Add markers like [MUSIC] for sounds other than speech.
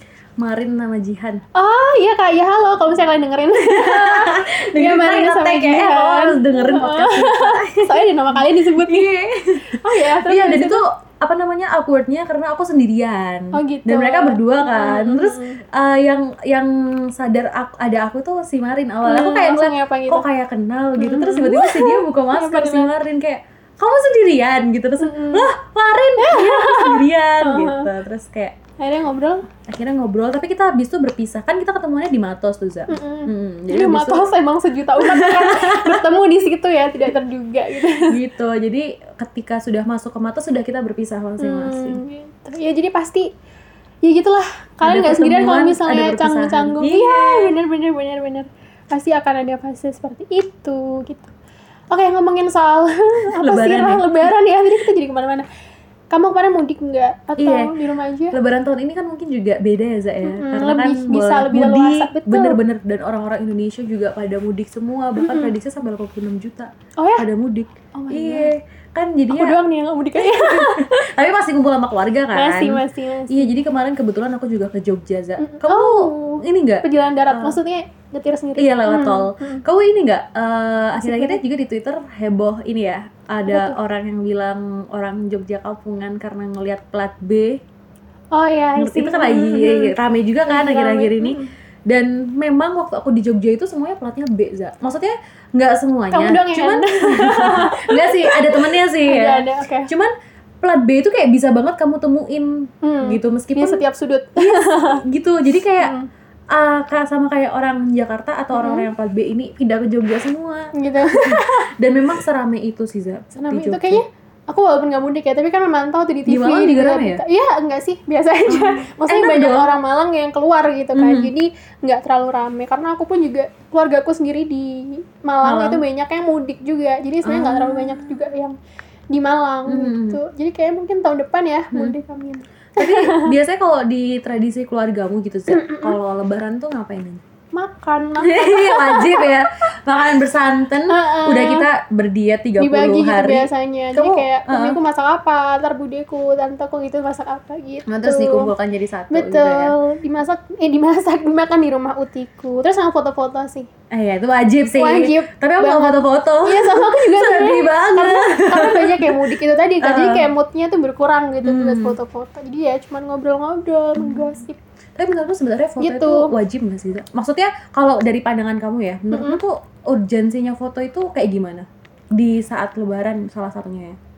Marin nama Jihan. Oh iya kak, ya halo kalau misalnya kalian [LAUGHS] dengerin Iya, Marin Kita sama ngetek ya, Jihan. oh, harus dengerin podcast. Soalnya ada nama kalian disebut nih Oh iya, terus [LAUGHS] Iya, dan habis itu apa namanya awkwardnya karena aku sendirian [LAUGHS] Oh, gitu. Hmm. dan mereka berdua kan Mm-mm. terus eh, yang yang sadar aku, ada aku tuh si Marin awalnya aku Hmm, kayak langsung ngeliat, nyapa gitu. kok kayak kenal gitu Hmm. terus tiba-tiba si dia [LAUGHS] buka masker si bener. Marin kayak kamu sendirian gitu terus Hmm. lah Marin [LAUGHS] iya aku sendirian gitu terus kayak Akhirnya ngobrol akhirnya ngobrol tapi kita habis itu berpisah kan kita ketemuannya di Matos tuh Za Mm, jadi habis Jadi itu- Hmm, Matos emang sejuta umat [LAUGHS] kan bertemu di situ ya, tidak terduga gitu gitu jadi ketika sudah masuk ke Matos sudah kita berpisah masing-masing Hmm, gitu. Ya jadi pasti ya gitulah kalian Ada nggak sendirian kalau pertemuan, misalnya ada perpisahan. canggung-canggung. Iya. Iya, bener bener bener bener. Pasti akan ada fase seperti itu gitu. Oke ngomongin soal [LAUGHS] apa Lebaran sih Rah? ya. lebaran ya tadi kita jadi kemana-mana. Kamu kemarin mudik nggak atau Iya. di rumah aja? Lebaran tahun ini kan mungkin juga beda ya Za ya Ya. Mm-mm, karena lebih- kan bisa boleh lebih mudik, leluasa, betul. bener-bener dan orang-orang Indonesia juga pada mudik semua bahkan prediksi sampai 86 juta Oh ya, pada mudik Oh my iya kan aku jadinya doang nih yang nggak mudik aja. tapi masih kumpul sama keluarga kan [LAUGHS] masih masih masih. iya jadi kemarin kebetulan aku juga ke Jogja Za Mm-mm. Iya. kamu Oh. ini enggak Perjalanan darat maksudnya nyetir sendiri. Iya lewat tol. Mm. Kamu ini nggak eh, akhir-akhirnya juga di Twitter heboh ini ya. Ada orang yang bilang orang Jogja kampungan karena ngelihat plat B. Oh ya, Menurut itu kan lagi rame juga kan Iya, akhir-akhir ini. Dan memang waktu aku di Jogja itu semuanya platnya B, Za. Maksudnya nggak semuanya. Kamu doang yang Cuman [LAUGHS] nggak sih, ada temennya sih Ada ya. ada oke. Cuman plat B itu kayak bisa banget kamu temuin Hmm. gitu Di meskipun setiap sudut. gitu. Jadi Iya. kayak ah, ka- sama kayak orang Jakarta atau orang-orang Hmm. yang plat B ini pindah ke Jogja semua. gitu. dan memang serame itu sih Zab Senam Nah, itu kayaknya aku walaupun nggak mudik ya, tapi kan memantau tuh di Di TV. Malang juga ramai berita. Iya, enggak sih, biasa aja. Maksudnya Enak banyak dong. orang Malang yang keluar gitu kan, Mhm. jadi nggak terlalu rame. Karena aku pun juga keluargaku sendiri di Malang. Malang, Ah. itu banyak yang mudik juga, jadi sebenarnya nggak terlalu banyak juga yang di Malang Mhm. gitu. Jadi kayaknya mungkin tahun depan ya Hmm. mudik amin. tapi biasanya kalau di tradisi keluargamu gitu sih kalau lebaran tuh ngapain aja [LAUGHS] Makan lah. wajib ya makanan bersanten Heeh. [LAUGHS] udah gitu kita berdiet 30 Ah, dibagi gitu hari biasanya. Jadi Kamu- ah. kayak Heeh. mamiku masak apa, ntar budeku, tanteku gitu masak apa gitu. Nah, terus dikumpulkan jadi satu gitu ya. Betul, dimasak eh dimasak dimakan di rumah utiku. Terus sama foto-foto sih. Eh, ya, itu wajib sih. Wajib Tapi aku mau foto-foto. Iya, sama aku juga [LAUGHS] Sedih sebenarnya. banget. Ah. Karena banyak kayak mudik itu tadi Hmm. kan, jadi kayak moodnya tuh berkurang gitu buat foto-foto. Jadi ya cuman ngobrol-ngobrol, menggosip. Tapi menurut lu sebenarnya foto Gitu. itu wajib nggak sih? Za? Maksudnya kalau dari pandangan kamu ya, menurut lu tuh urgensinya foto itu kayak gimana? Di saat lebaran salah satunya ya.